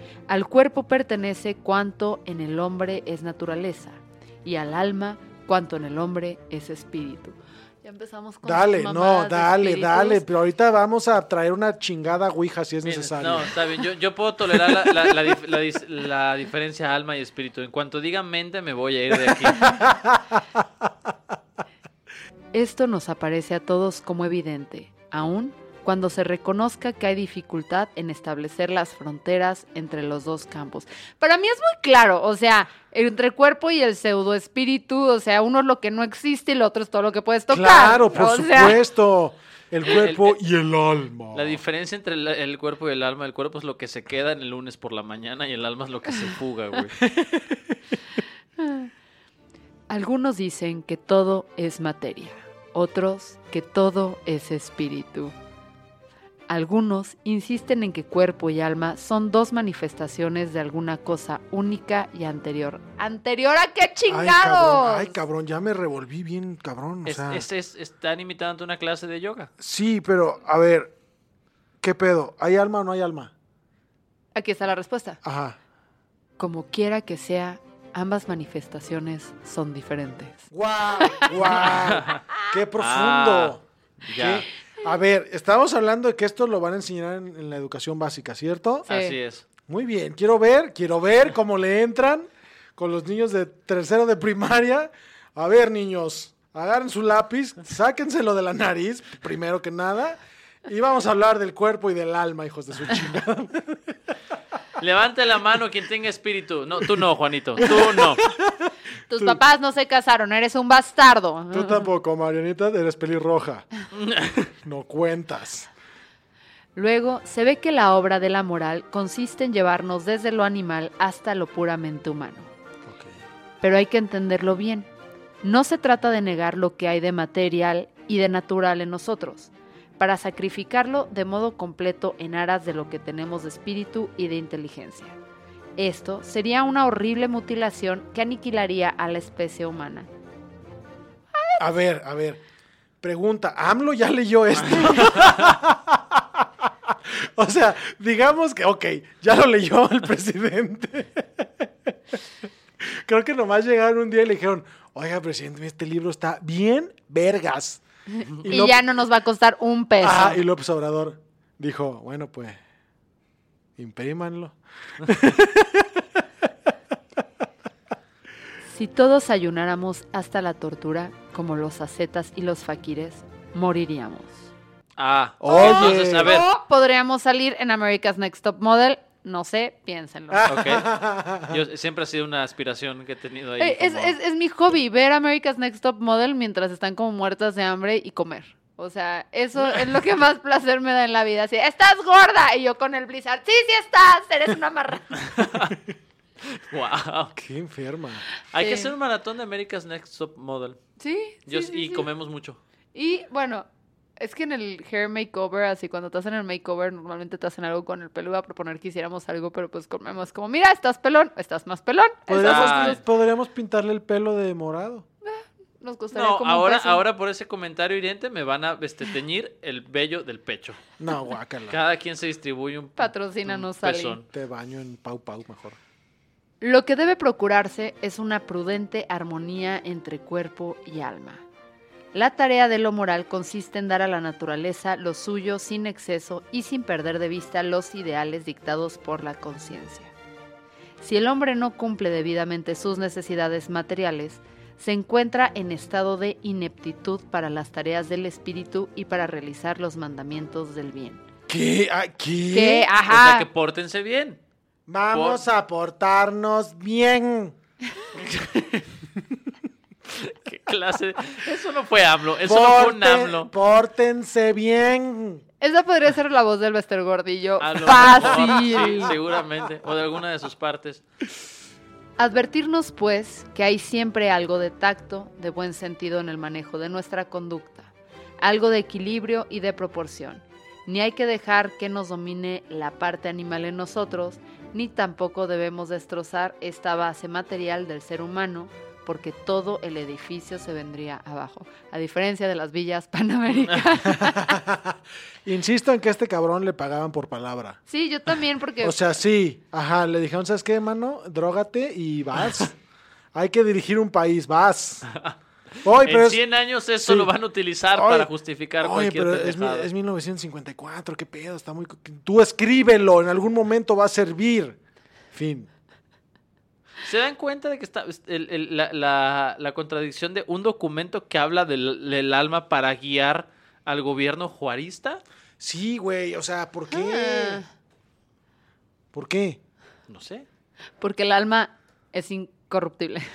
Al cuerpo pertenece cuanto en el hombre es naturaleza, y al alma cuanto en el hombre es espíritu. Ya empezamos con Dale, sus no, mamadas de dale, espíritus. dale. Pero ahorita vamos a traer una chingada ouija si es Bien, necesario. No, está bien. Yo, yo puedo tolerar la, la- la dif- la dis- la diferencia alma y espíritu. En cuanto diga mente, me voy a ir de aquí. Esto nos aparece a todos como evidente, aún cuando se reconozca que hay dificultad en establecer las fronteras entre los dos campos. Para mí es muy claro, o sea, entre el cuerpo y el pseudoespíritu, o sea, uno es lo que no existe y el otro es todo lo que puedes tocar. Claro, por o sea, supuesto. El cuerpo y el alma. La diferencia entre el, el cuerpo y el alma, el cuerpo es lo que se queda en el lunes por la mañana y el alma es lo que se fuga, güey. Algunos dicen que todo es materia, otros que todo es espíritu. Algunos insisten en que cuerpo y alma son dos manifestaciones de alguna cosa única y anterior. ¿Anterior a qué Ay, cabrón, chingados? ay, cabrón, ya me revolví bien, cabrón. O Es- sea, es- es- están imitando una clase de yoga. Sí, pero a ver, ¿qué pedo? ¿Hay alma o no hay alma? Aquí está la respuesta. Ajá. Como quiera que sea, ambas manifestaciones son diferentes. ¡Guau! ¡Guau! ¡Qué Ah, profundo! ya, ¿Qué? A ver, estábamos hablando de que esto lo van a enseñar en, en la educación básica, ¿cierto? Sí. así es. Muy bien, quiero ver, quiero ver cómo le entran con los niños de tercero de primaria. A ver, niños, agarren su lápiz, sáquenselo de la nariz, primero que nada, y vamos a hablar del cuerpo y del alma, hijos de su chingada. Levante la mano quien tenga espíritu. No, tú no, Juanito. Tú no. Tus papás no se casaron, eres un bastardo. Tú tampoco, Marianita, eres pelirroja. No cuentas. Luego se ve que la obra de la moral consiste en llevarnos desde lo animal hasta lo puramente humano. Pero hay que entenderlo bien. No se trata de negar lo que hay de material y de natural en nosotros, para sacrificarlo de modo completo en aras de lo que tenemos de espíritu y de inteligencia. Esto sería una horrible mutilación que aniquilaría a la especie humana. A ver, a ver. Pregunta, AMLO ya leyó esto. o sea, digamos que, ok, ya lo leyó el presidente. Creo que nomás llegaron un día y le dijeron, oiga, presidente, este libro está bien vergas. Y, López- ya no nos va a costar un peso. Ah, y López Obrador dijo, bueno, pues, imprímanlo. Si todos ayunáramos hasta la tortura, como los ascetas y los faquires, moriríamos. Ah, Oye. entonces, a ver. O podríamos salir en America's Next Top Model, no sé, piénsenlo. ok. Yo, siempre ha sido una aspiración que he tenido ahí. Eh, es, como- es- es mi hobby ver America's Next Top Model mientras están como muertas de hambre y comer. O sea, eso es lo que más placer me da en la vida. Así, estás gorda. Y yo con el blizzard, sí, sí estás, eres una marra. Guau. Qué enferma. Hay que Sí. hacer un maratón de America's Next Top Model. Sí, Yo- sí, sí, y sí. comemos mucho. Y bueno, es que en el hair makeover, así cuando te hacen el makeover, normalmente te hacen algo con el pelo. Iba a proponer que hiciéramos algo, pero pues comemos como, mira, estás pelón, estás más pelón. Podríamos, Ay. podríamos pintarle el pelo de morado. Nos gustaría No, como un ahora, peso. ahora por ese comentario hiriente me van a este, teñir el vello del pecho. No, guácala. Cada quien se distribuye un Patrocínanos, un Ali. pezón. Te baño en Pau Pau mejor. Lo que debe procurarse es una prudente armonía entre cuerpo y alma. La tarea de lo moral consiste en dar a la naturaleza lo suyo sin exceso y sin perder de vista los ideales dictados por la conciencia. Si el hombre no cumple debidamente sus necesidades materiales, se encuentra en estado de ineptitud para las tareas del espíritu y para realizar los mandamientos del bien. ¿Qué? ¿Aquí? Que, O sea, ajá, que pórtense bien. Vamos a portarnos bien. ¿Qué clase? Eso no fue AMLO. Eso no fue un Porte- AMLO. Pórtense bien. esa podría ser la voz del Bester Gordillo. A lo Fácil. mejor, Ah, sí, seguramente. O de alguna de sus partes. Advertirnos, pues, que hay siempre algo de tacto, de buen sentido en el manejo de nuestra conducta, algo de equilibrio y de proporción. Ni hay que dejar que nos domine la parte animal en nosotros, ni tampoco debemos destrozar esta base material del ser humano, porque todo el edificio se vendría abajo, a diferencia de las villas panamericanas. Insisto en que a este cabrón le pagaban por palabra. Sí, yo también, porque... O sea, sí. Ajá, le dijeron, ¿sabes qué, mano? Drógate y vas. Hay que dirigir un país, vas. Hoy, pero en es- 100 años eso sí. lo van a utilizar Oye, para justificar Oye, cualquier pero es, mi- pendejada. es 1954, qué pedo, está muy... co- Tú escríbelo, en algún momento va a servir. Fin. ¿Se dan cuenta de que está el- el- la, la- la contradicción de un documento que habla del, del alma para guiar al gobierno juarista? Sí, güey, o sea, ¿por Ah, qué? ¿Por qué? No sé. Porque el alma es incorruptible.